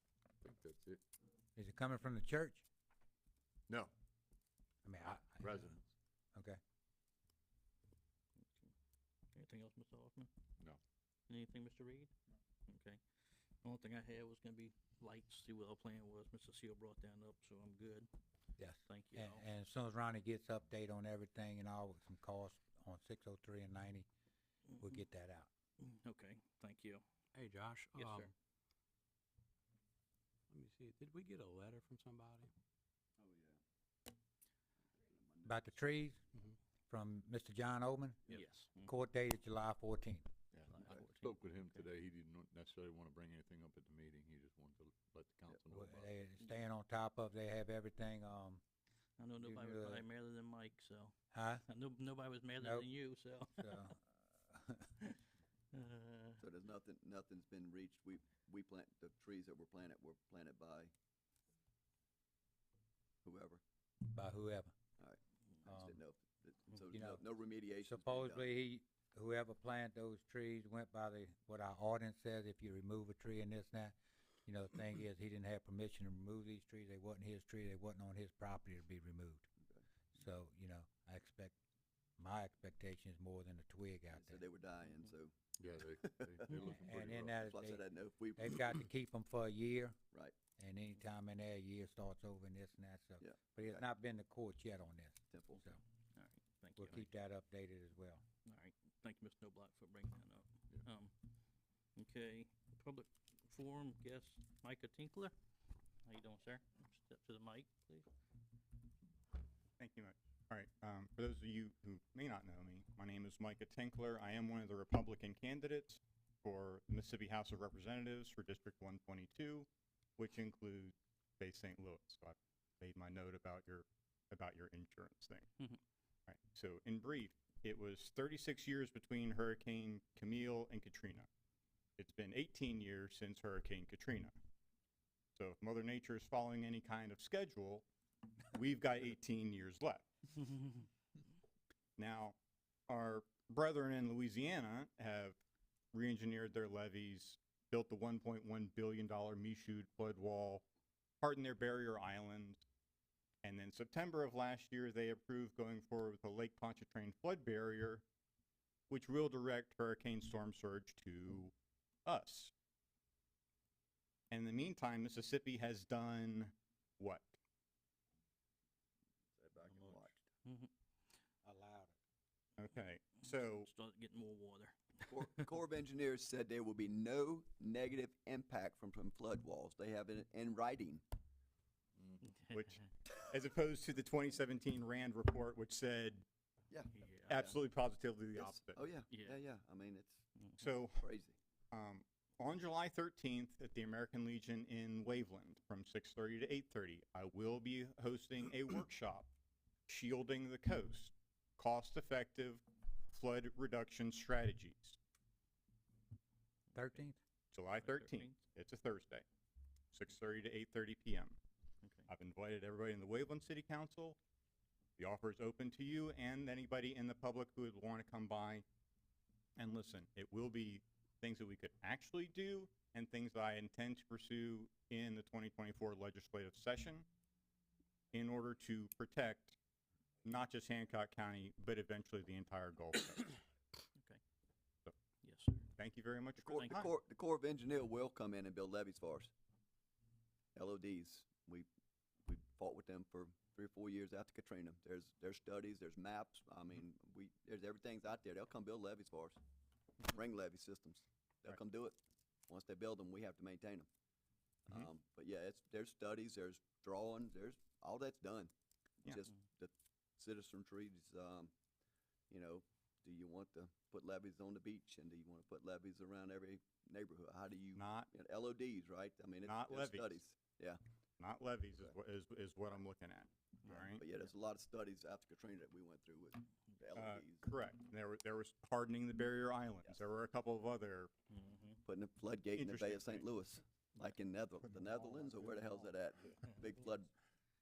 I think that's it. Is it coming from the church? No, I mean, I. I- residents. Okay. Anything else, Mr. Hoffman? No. Anything, Mr. Reed? Okay. The Only thing I had was gonna be lights, see what our plan was. Mr. Seal brought that up, so I'm good. Yes. Thank you And, all. and as soon as Ronnie gets update on everything and all with some costs on six oh three and ninety, we'll Mhm. get that out. Mm-hmm. Okay, thank you. Hey, Josh. Yes, um, sir. Let me see, did we get a letter from somebody? About the trees, Mhm. from Mr. John Oman, Yes. Yes. mm, court date is July fourteenth. Yeah, July I 14th, spoke with him okay. today. He didn't want- necessarily wanna bring anything up at the meeting. He just wanted to let the council know about it. They're staying on top of, they have everything, um, I know You nobody knew was that. probably madder than Mike, so, huh? I know nobody was madder uh, Nope. than you, so. So, Uh, So there's nothing, nothing's been reached, we, we plant, the trees that were planted were planted by whoever, by whoever. I just Um, didn't know, if that- so you no, know, no remediation. Supposedly, he, whoever planted those trees went by the, what our ordinance says, if you remove a tree and this and that. You know, the thing is, he didn't have permission to remove these trees, they wasn't his tree, they wasn't on his property to be removed. So, you know, I expect, my expectation is more than a twig out So there. they were dying, so, Yeah, they, they, they're looking And pretty in rough. that, plus I they, didn't know if we, they've got to keep them for a year. Right. And anytime in there, a year starts over and this and that, so. Yeah, But it's okay. not been to court yet on this, temple, so Thank we'll you. keep that updated as well. All right, thank you, Mr. Noblock, for bringing that up. Yeah. Um, okay, public forum guest Micah Tinkler. How you doing, sir? Step to the mic, please. Thank you much. All right, um, for those of you who may not know me, my name is Micah Tinkler. I am one of the Republican candidates for the Mississippi House of Representatives for District one twenty-two, which includes Bay St. Louis. So I made my note about your, about your insurance thing. Mhm. All right, so in brief, it was thirty-six years between Hurricane Camille and Katrina. It's been eighteen years since Hurricane Katrina. So if Mother Nature is following any kind of schedule, we've got 18 years left. Now, our brethren in Louisiana have re-engineered their levees, built the 1.1 billion dollar Michoud flood wall, hardened their barrier island, and then September of last year they approved going forward with the Lake Pontchartrain flood barrier, which will direct hurricane storm surge to us. And in the meantime, Mississippi has done what? sat back and Mulch. watched. Allowed. Okay, so Start getting more water. Cor- Corps of Engineers said there will be no negative impact from, from flood walls, they have it in writing. Which- as opposed to the 2017 Rand report, which said Yeah, absolutely positively the Yes. opposite. Oh, yeah, Yeah. yeah, yeah, I mean, it's mhm. So crazy. um, on July 13th at the American Legion in Waveland from 6:30 to 8:30, I will be hosting a workshop, shielding the coast, cost-effective flood reduction strategies. Thirteenth? July 13th. It's a Thursday, 6:30 to 8:30 p.m. Okay. I've invited everybody in the Waveland City Council. The offer is open to you and anybody in the public who would want to come by and listen. It will be things that we could actually do and things that I intend to pursue in the 2024 legislative session in order to protect not just Hancock County, but eventually the entire Gulf Coast. Yes, sir. Thank you very much The for Corps, your the time. Corps, the Corps of Engineer will come in and build levees for us. LODs, we, we fought with them for three or four years after Katrina. There's, there's studies, there's maps, I mean, we, there's, everything's out there. They'll come build levees for us. Ring levee systems. They'll Right. come do it. Once they build them, we have to maintain them. Mhm. Um, but yeah, it's, there's studies, there's drawings, there's, all that's done. Yeah. Mm-hmm. Just the citizenry, is, um, you know, do you want to put levees on the beach and do you want to put levees around every neighborhood? How do you, Not, you know, LODs, right? I mean, it's, Not there's levees. studies. not levies is, what- is, is what I'm looking at, all right? But yeah, there's a lot of studies after Katrina that we went through with the Uh, LEDs, Correct. There were, there was hardening the barrier islands. Yes. There were a couple of other, Mhm. putting a floodgate in the Bay of Interesting St. Louis, like in Nether, the Netherlands, or where the hell's that at? Big flood,